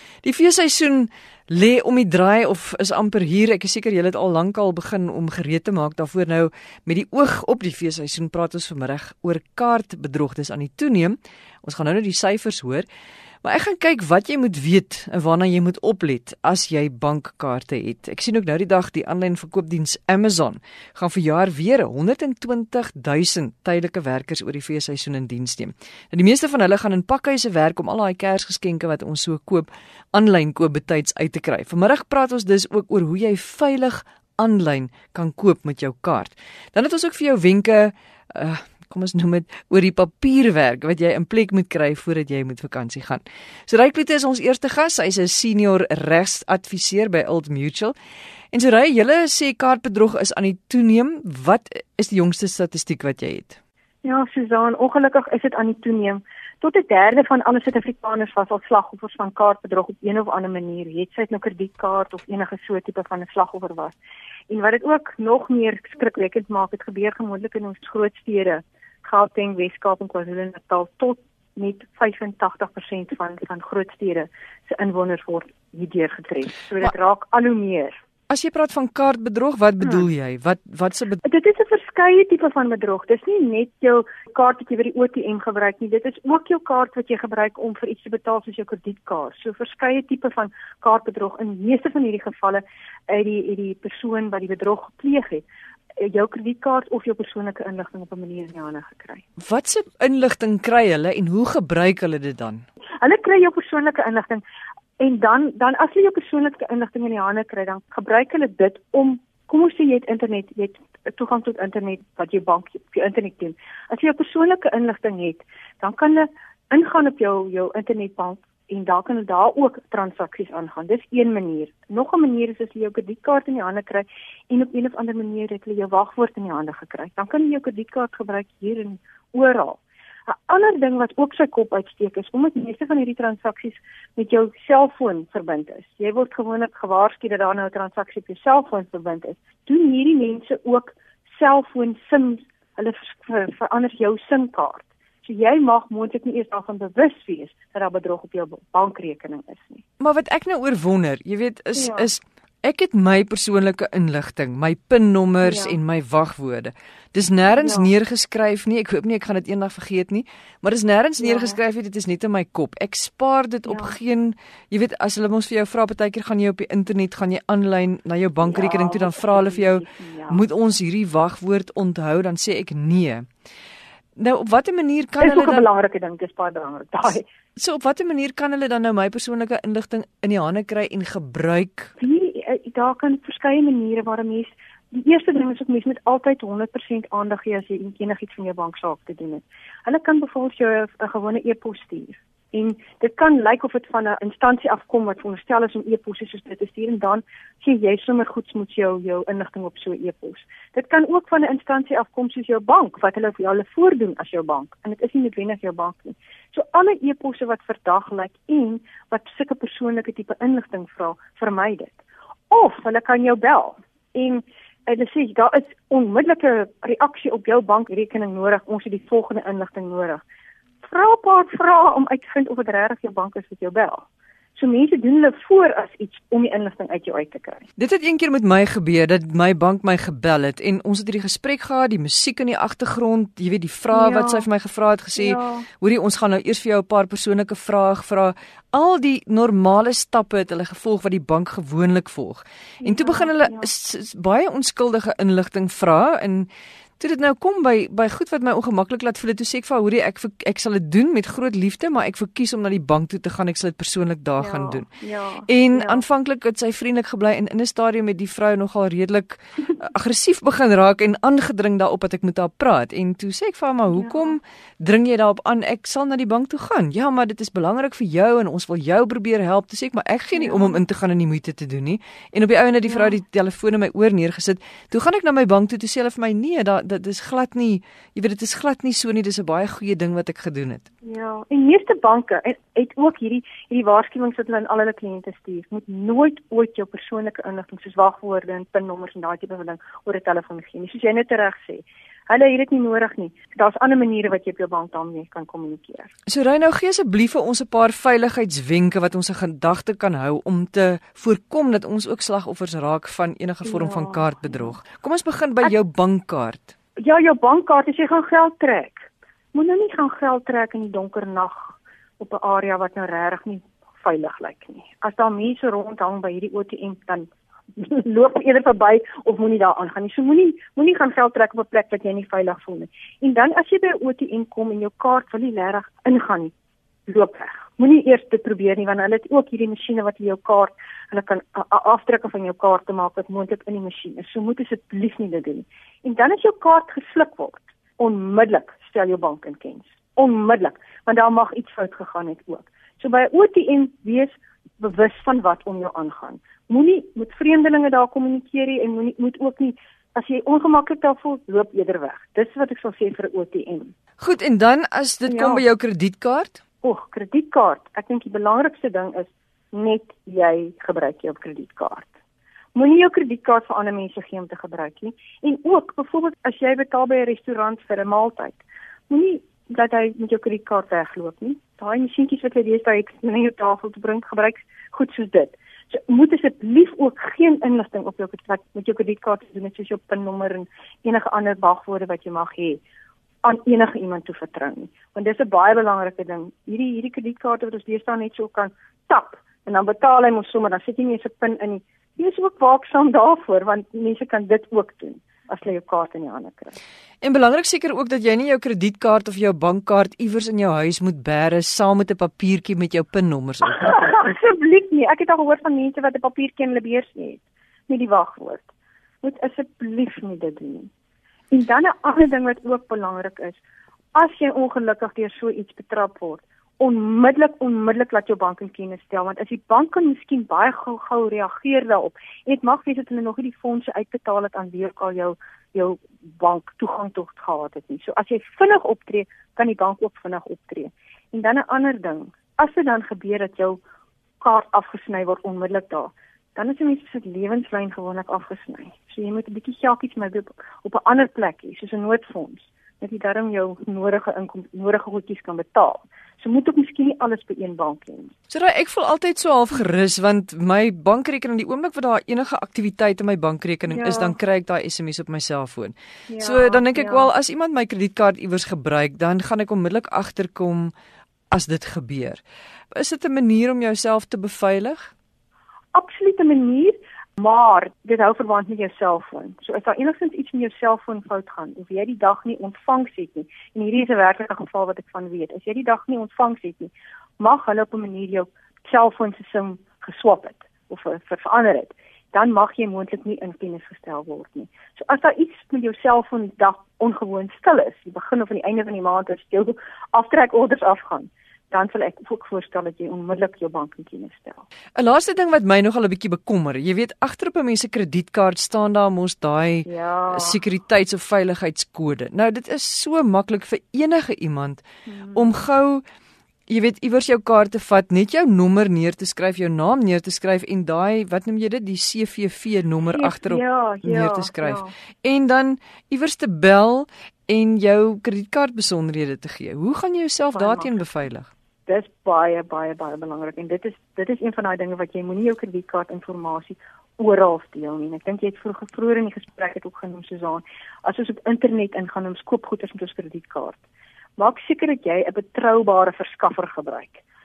Die feesseisoen lê om die draai of is amper hier. Ek is seker julle het al lankal begin om gereed te maak daarvoor nou met die oog op die feesseisoen praat ons vanmiddag oor kaartbedrog. Dis aan die toeneem. Ons gaan nou net die syfers hoor. Maar ek gaan kyk wat jy moet weet en waarna jy moet oplet as jy bankkaarte het. Ek sien ook nou die dag die aanlyn verkoopdiens Amazon gaan vir jaar weer 120 000 tydelike werkers oor die feesseisoen in diens neem. Nou die meeste van hulle gaan in pakhuise werk om al daai Kersgeskenke wat ons so koop aanlyn koop betyds uit te kry. Vanmiddag praat ons dus ook oor hoe jy veilig aanlyn kan koop met jou kaart. Dan het ons ook vir jou wenke uh kom ons noem dit oor die papierwerk wat jy in plek moet kry voordat jy moet vakansie gaan. So Ray Kloete is ons eerste gas. Hy's 'n senior regsadviseur by Old Mutual. En so Ray, julle sê kaartbedrog is aan die toeneem. Wat is die jongste statistiek wat jy het? Ja, Susan, ongelukkig is dit aan die toeneem. Tot 'n derde van alle Suid-Afrikaners was al slagoffers van kaartbedrog op een of ander manier, het sy nou kredietkaart of enige so tipe van 'n slagoffer was. En wat dit ook nog meer skrikwekkend maak, het gebeur gemoedelik in ons groot stede. Gauteng, Weskaap en KwaZulu-Natal tot met 85% van van groot stede se inwoners word hierdeur getref. So dit raak al hoe meer. As jy praat van kaartbedrog, wat bedoel hmm. jy? Wat wat se Dit is 'n verskeie tipe van bedrog. Dis nie net jou kaart wat jy by die ATM gebruik nie. Dit is ook jou kaart wat jy gebruik om vir iets te betaal soos jou kredietkaart. So verskeie tipe van kaartbedrog. In meeste van hierdie gevalle uit die uit die persoon wat die bedrog gepleeg het, jou kredietkaart of jou persoonlike inligting op 'n manier in die hande gekry. Wat se inligting kry hulle en hoe gebruik hulle dit dan? Hulle kry jou persoonlike inligting en dan dan as hulle jou persoonlike inligting in die hande kry, dan gebruik hulle dit om kom ons sê jy het internet, jy het toegang tot internet wat jy bank op jou internet doen. As jy jou persoonlike inligting het, dan kan hulle ingaan op jou jou internetbank en daar kan daar ook transaksies aangaan. Dis een manier. Nog 'n manier is as jy jou kredietkaart in die hande kry en op een of ander manier het hulle jou wagwoord in die hande gekry. Dan kan jy jou kredietkaart gebruik hier en oral. 'n Ander ding wat ook sy kop uitsteek is omdat meeste van hierdie transaksies met jou selfoon verbind is. Jy word gewoonlik gewaarsku dat daar nou 'n transaksie op jou selfoon verbind is. Doen hierdie mense ook selfoon SIM hulle verander jou SIM-kaart. So jy mag moontlik nie eers daarvan bewus wees dat daar bedrog op jou bankrekening is nie. Maar wat ek nou oor wonder, jy weet, is ja. is ek het my persoonlike inligting, my PIN-nommers ja. en my wagwoorde. Dis nêrens ja. neergeskryf nie. Ek hoop nie ek gaan dit eendag vergeet nie, maar dis nêrens ja. neergeskryf nie. Dit is net in my kop. Ek spaar dit ja. op geen jy weet as hulle ons vir jou vra partykeer gaan jy op die internet, gaan jy aanlyn na jou bankrekening ja, toe dan vra hulle vir jou ja. moet ons hierdie wagwoord onthou dan sê ek nee. Nou op watter manier kan hulle dan 'n belangrike ding, dis baie belangrik. Daai. So op watter manier kan hulle dan nou my persoonlike inligting in die hande kry en gebruik? Hier eh, daar kan verskeie maniere waar 'n mens die eerste ding is ook mens moet altyd 100% aandag gee as jy enigiets van jou banksaak te doen het. Hulle kan byvoorbeeld jou 'n gewone e-pos stuur en dit kan lyk of dit van 'n instansie afkom wat veronderstel is om e-posse soos dit te stuur en dan sê jy sommer goed moet jou jou inligting op so 'n e-pos. Dit kan ook van 'n instansie afkom soos jou bank wat hulle vir jou hulle voordoen as jou bank en dit is nie noodwendig jou bank nie. So alle e-posse wat verdag lyk en wat sulke persoonlike tipe inligting vra, vermy dit. Of hulle kan jou bel en hulle sê daar is onmiddellike reaksie op jou bankrekening nodig. Ons het die volgende inligting nodig vra 'n paar vrae om uit te vind of dit regtig jou bank is wat jou bel. So mense doen hulle voor as iets om die inligting uit jou uit te kry. Dit het eendag met my gebeur dat my bank my gebel het en ons het hierdie gesprek gehad, die musiek in die agtergrond, jy weet die vrae ja, wat sy vir my gevra het gesê, ja. hoorie ons gaan nou eers vir jou 'n paar persoonlike vrae vra. Al die normale stappe het hulle gevolg wat die bank gewoonlik volg. En ja, toe begin hulle ja. baie onskuldige inligting vra en Toe dit nou kom by by goed wat my ongemaklik laat voel, toe sê ek vir hoorie ek ek sal dit doen met groot liefde, maar ek verkies om na die bank toe te gaan. Ek sal dit persoonlik daar ja, gaan doen. Ja. En ja. aanvanklik het sy vriendelik gebly en in 'n stadium het die vrou nogal redelik aggressief begin raak en aangedring daarop dat ek moet haar praat. En toe sê ek vir haar, "Maar hoekom ja. dring jy daarop aan? Ek sal na die bank toe gaan." "Ja, maar dit is belangrik vir jou en ons wil jou probeer help." Toe sê ek, "Maar ek gee nie ja. om om in te gaan en die moeite te doen nie." En op die ou en die vrou ja. die telefoon in my oor neergesit. Toe gaan ek na my bank toe toe sê hulle vir my, "Nee, daar dit is glad nie, jy weet dit is glad nie so nie, dis 'n baie goeie ding wat ek gedoen het. Ja, en meeste banke het, het ook hierdie hierdie waarskuwings wat hulle aan al hulle kliënte stuur. Moet nooit ooit jou persoonlike inligting soos wagwoorde en pinnommers en daai tipe van ding oor 'n telefoon gee nie. Soos jy net reg sê. Hulle het dit nie nodig nie. Daar's ander maniere wat jy op jou bank daarmee kan kommunikeer. So ry nou gee asseblief vir ons 'n paar veiligheidswenke wat ons 'n gedagte kan hou om te voorkom dat ons ook slagoffers raak van enige vorm ja. van kaartbedrog. Kom ons begin by Ek, jou bankkaart. Ja, jou bankkaart as jy gaan geld trek. Moet nou nie gaan geld trek in die donker nag op 'n area wat nou regtig nie veilig lyk nie. As daar mense rondhang by hierdie ATM dan loop eerder verby of moenie daar aangaan nie. So moenie moenie gaan geld trek op 'n plek wat jy nie veilig voel nie. En dan as jy by 'n ATM kom en jou kaart wil nie regtig ingaan nie, loop weg. Moenie eers dit probeer nie want hulle het ook hierdie masjiene wat jou kaart, hulle kan afdrukke van jou kaart te maak wat moontlik in die masjien is. So moet asseblief nie dit doen nie. En dan as jou kaart gesluk word, onmiddellik stel jou bank in kens. Onmiddellik, want daar mag iets fout gegaan het ook. So by 'n ATM wees bewus van wat om jou aangaan moenie met vreemdelinge daar kommunikeer nie en moenie moet ook nie as jy ongemaklik daar voel, loop eerder weg. Dis wat ek sal sê vir 'n OTM. Goed, en dan as dit ja. kom by jou kredietkaart? Oeg, kredietkaart. Ek dink die belangrikste ding is net jy gebruik jou kredietkaart. Moenie jou kredietkaart vir ander mense gee om te gebruik nie. En ook, byvoorbeeld as jy betaal by 'n restaurant vir 'n maaltyd, moenie dat jy met jou kredietkaart wegloop nie. Daai masjienkies wat jy deesdae het om jou tafel te bring, gebruik goed soos dit. So, moet asseblief ook geen inligting op jou wat met jou kredietkaart doen het soos jou pinnommer en enige ander wagwoorde wat jy mag hê aan enige iemand toe vertrou nie. Want dis 'n baie belangrike ding. Hierdie hierdie kredietkaarte wat ons deesdae net so kan tap en dan betaal hy mos sommer dan sit jy nie eens 'n pin in nie. Jy is ook waaksaam daarvoor want mense kan dit ook doen as jy jou kaart in die hande kry. En belangrik seker ook dat jy nie jou kredietkaart of jou bankkaart iewers in jou huis moet bære saam met 'n papiertjie met jou pinnommers op. Asseblief nie. Ek het al gehoor van mense wat 'n papiertjie in hulle beurs het met die wagwoord. Moet asseblief nie dit doen nie. En dan 'n ander ding wat ook belangrik is, as jy ongelukkig deur so iets betrap word, onmiddellik onmiddellik laat jou bank in kennis stel want as die bank kan miskien baie gou gou reageer daarop en dit mag wees dat hulle nog nie die fondse uitbetaal het aan wie ook al jou jou bank toegang tot gehad het nie. So as jy vinnig optree, kan die bank ook vinnig optree. En dan 'n ander ding, as dit dan gebeur dat jou kaart afgesny word onmiddellik daar, dan is 'n mens se lewenslyn gewoonlik afgesny. So jy moet 'n bietjie geldjies maar op 'n ander plek hê, soos 'n noodfonds, dat jy darm jou nodige inkomste, nodige goedjies kan betaal. So moet ek miskien nie alles by een bank hê nie. So raai ek voel altyd so half gerus want my bankrekening die oomblik wat daar enige aktiwiteit in my bankrekening ja. is, dan kry ek daai SMS op my selfoon. Ja, so dan dink ek ja. wel as iemand my kredietkaart iewers gebruik, dan gaan ek onmiddellik agterkom as dit gebeur. Is dit 'n manier om jouself te beveilig? Absoluut 'n manier. Maar dit hou verband met jou selfoon. So as daar enigstens iets met jou selfoon fout gaan of jy die dag nie ontvangs het nie. En hierdie is 'n werklike geval wat ek van weet. As jy die dag nie ontvangs het nie, mag hulle op 'n manier jou selfoon se sim geswap het of ver, ver verander het. Dan mag jy moontlik nie in kennis gestel word nie. So as daar iets met jou selfoon dag ongewoon stil is, die begin of aan die einde van die maand as jou aftrekorders afgaan, dan sal ek ook voorstel dat jy onmiddellik jou bank in kennis stel. 'n Laaste ding wat my nogal 'n bietjie bekommer, jy weet agter op 'n mens se kredietkaart staan daar mos daai ja. sekuriteits- of veiligheidskode. Nou dit is so maklik vir enige iemand hmm. om gou jy weet iewers jou kaart te vat, net jou nommer neer te skryf, jou naam neer te skryf en daai wat noem jy dit, die CVV nommer agterop ja, ja, neer te skryf. Ja. En dan iewers te bel en jou kredietkaart besonderhede te gee. Hoe gaan jy jouself daarteen beveilig? Dis baie baie baie belangrik en dit is dit is een van daai dinge wat jy moenie jou kredietkaart inligting oral deel nie. Ek dink jy het vroeg vroeër in die gesprek het ook genoem Susan, as ons op internet ingaan om skoopgoeders met ons kredietkaart. Maak seker dat jy 'n betroubare verskaffer gebruik